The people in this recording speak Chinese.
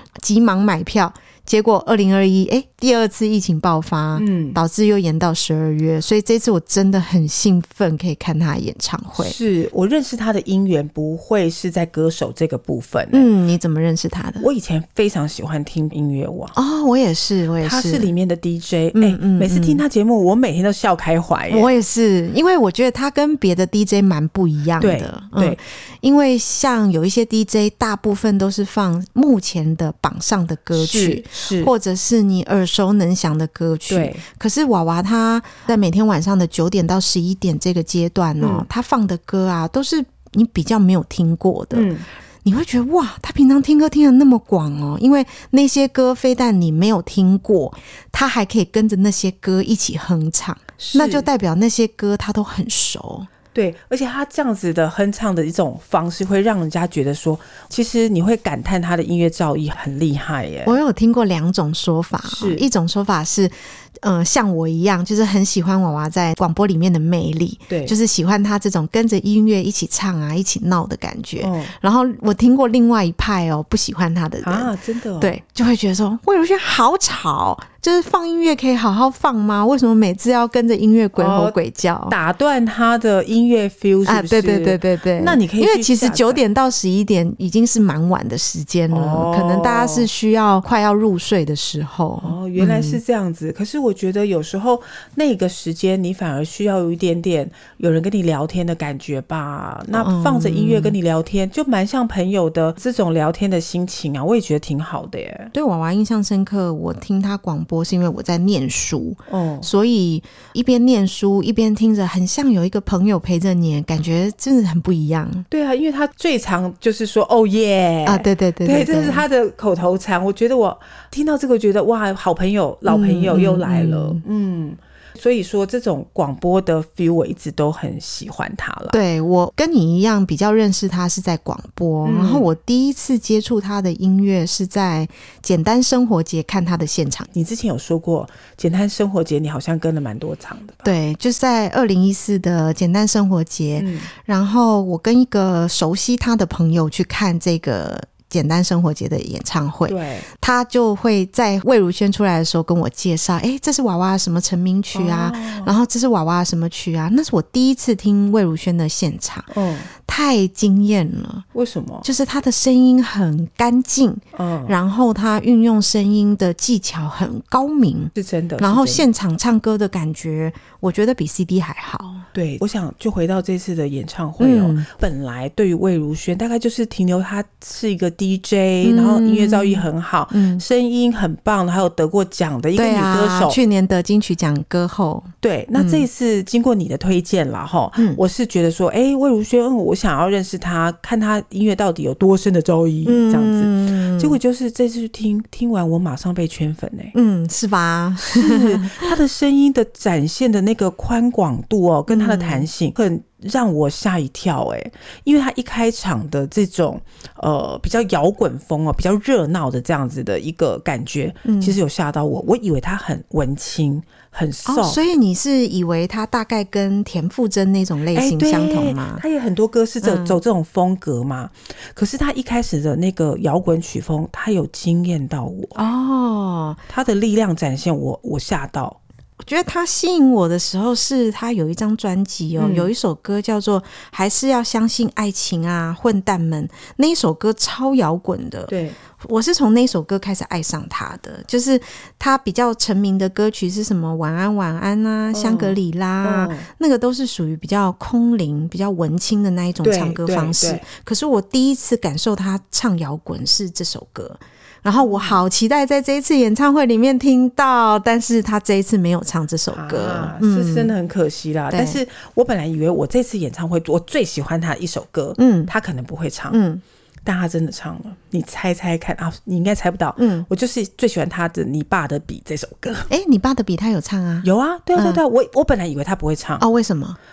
急忙买票，结果二零二一，哎，第二次疫情爆发。嗯。导致又延到十二月，所以这次我真的很兴奋，可以看她的演唱会。是我认识他的姻缘不会是在歌手这个部分、欸嗯，你怎么认识她的？我以前非常喜欢听音乐网。哦，我也是，我也是，他是里面的 DJ，哎、嗯嗯每次听他节目，我每天都笑开怀耶。我也是，因为我觉得他跟别的 DJ 蛮不一样对的。嗯对，因为像有一些 DJ，大部分都是放目前的榜上的歌曲，是是或者是你耳熟能详的歌曲。对，可是娃娃他在每天晚上的九点到十一点这个阶段哦，嗯他放的歌啊，都是你比较没有听过的。嗯，你会觉得哇，他平常听歌听的那么广哦，因为那些歌非但你没有听过，他还可以跟着那些歌一起哼唱，是那就代表那些歌他都很熟。对，而且他这样子的哼唱的一种方式，会让人家觉得说，其实你会感叹他的音乐造诣很厉害耶。我有听过两种说法哦、是一种说法是，嗯、像我一样，就是很喜欢娃娃在广播里面的魅力，对，就是是喜欢他这种跟着音乐一起唱啊、一起闹的感觉。哦然后我听过另外一派哦，不喜欢他的人，啊，真的、哦，对，就会觉得说魏如萱好吵，就是放音乐可以好好放吗？为什么每次要跟着音乐鬼吼哦鬼叫？打断他的音乐 feel 是不是？啊，对对对对对，那你可以因为去其实下载九点到十一点已经是蛮晚的时间了，哦可能大家是需要快要入睡的时候。哦，原来是这样子。可是我觉得有时候那个时间，你反而需要有一点点有人跟你聊天的感觉吧。那放着音乐跟你聊天，就蛮像朋友的这种聊天的心情啊，我也觉得挺好的耶。对娃娃印象深刻，我听他广播是因为我在念书，哦，所以一边念书一边听着，很像有一个朋友陪着你，感觉真的很不一样对啊，因为他最常就是说“哦耶”啊！对对对对，对，这是他的口头禅。我觉得我听到这个，觉得哇，好朋友、老朋友又来了，嗯。所以说，这种广播的 feel 我一直都很喜欢他了。对我跟你一样，比较认识他是在广播，嗯然后我第一次接触他的音乐是在简单生活节看他的现场。你之前有说过，简单生活节你好像跟了蛮多场的吧？对，就是在二零一四的简单生活节，嗯，然后我跟一个熟悉他的朋友去看这个简单生活节的演唱会，对，他就会在魏如萱出来的时候跟我介绍，哎，这是娃娃什么成名曲哦啊，然后这是娃娃什么曲啊，那是我第一次听魏如萱的现场，嗯，太惊艳了，为什么？就是她的声音很干净，嗯，然后她运用声音的技巧很高明。是真的。然后是真的现场唱歌的感觉，我觉得比 CD 还好。对，我想就回到这次的演唱哦会哦。嗯本来对于魏如萱，大概就是停留她是一个 DJ，、然后音乐造诣很好，嗯，声音很棒，还有得过奖的一个对女歌啊，手。去年得金曲奖歌后，对，那这一次经过你的推荐了哈，嗯我是觉得说，哎、魏如萱，嗯我想要认识她，看她音乐到底有多深的造诣，这样子。子结果就是这次听听完，我马上被圈粉 哎、嗯，是吧？是她的声音的展现的那个宽广度哦，跟她的弹嗯性，很让我吓一跳哎、因为她一开场的这种呃比较摇滚风哦，比较热闹的这样子的一个感觉，嗯其实有吓到我，我以为她很文青，很瘦。哦，所以你是以为他大概跟田馥甄那种类哎，型对相同吗？他也很多歌是走嗯走这种风格嘛，可是他一开始的那个摇滚曲风，他有惊艳到我，哦，他的力量展现我，我吓到。我觉得他吸引我的时候是他有一张专辑哦，嗯有一首歌叫做《还是要相信爱情啊，混蛋们》，那一首歌超摇滚的，对，我是从那首歌开始爱上他的，就是他比较成名的歌曲是什么《晚安晚安》啊，香格里拉》啊，嗯那个都是属于比较空灵、比较文青的那一种对唱歌方对式对。可是我第一次感受他唱摇滚是这首歌，然后我好期待在这一次演唱会里面听到，但是他这一次没有唱这首歌，啊，嗯，是真的很可惜啦。对但是我本来以为我这次演唱会，我最喜欢他一首歌，嗯他可能不会唱，嗯但他真的唱了。你猜猜看啊？你应该猜不到。嗯，我就是最喜欢他的《你爸的笔》这首歌。哎、你爸的比他有唱啊？ 有啊，对啊，对啊对啊，我我本来以为他不会唱，哦，为什么？